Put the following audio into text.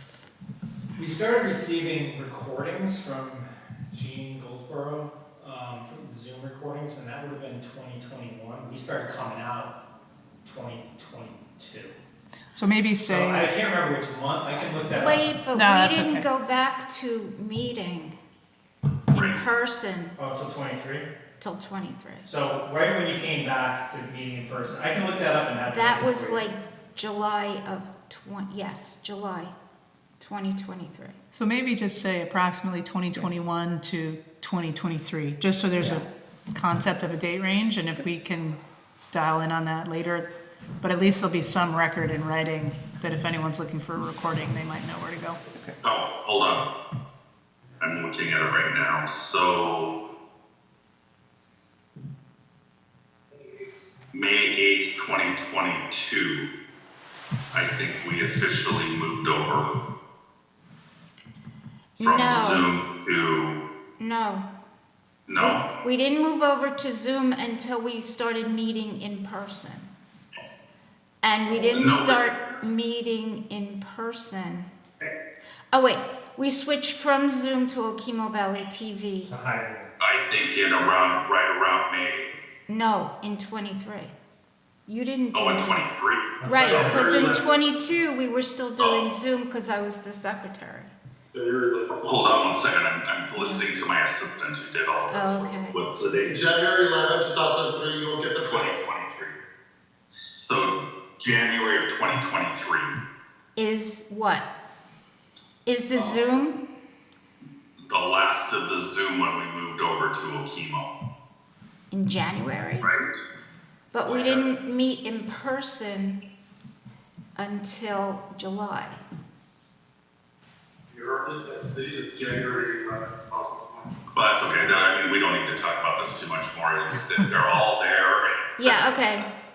We started receiving recordings from Gene Goldsboro, um, from the Zoom recordings, and that would have been twenty twenty-one. We started coming out twenty twenty-two. So maybe So I say, can't remember which month, I can look that up. Wait, but No, we that's didn't okay. go back to meeting in Right. person Oh, till twenty-three? till twenty-three. So right when you came back to meeting in person, I can look that up and have. the That answer was for you. like July of twen, yes, July twenty twenty-three. so maybe just say approximately 2021 to 2023, just so there's a concept of a date range, and if we can dial in on that later, but at least there'll be some record in writing that if anyone's looking for a recording, they might know where to go. Oh, hold on. I'm looking at it right now, so. May eighth, twenty twenty-two, I think we officially moved over. No. From Zoom to, No, no, we didn't move over to Zoom until we started meeting in person. And we didn't No, but- start meeting in person. Oh, wait, we switched from Zoom to Okemo Valley TV. To hire. I think in around, right around May, No, in twenty-three. You didn't do oh, in it. twenty-three. Right, Oh, because very in little. twenty-two, we were still Oh. doing Zoom because I was the secretary. Hold on one second, I'm, I'm listening to my assistant who did all this. Oh, okay. What's the date? January 11, 2003, you'll get the 20. 2023. So January of 2023. Is what? Is the Zoom? The last of the Zoom when we moved over to Okemo, In January? right? But we didn't meet in person until July. Your representative city is January 11, 2001. But that's okay, no, I mean, we don't need to talk about this too much more, they're all there. Yeah, okay,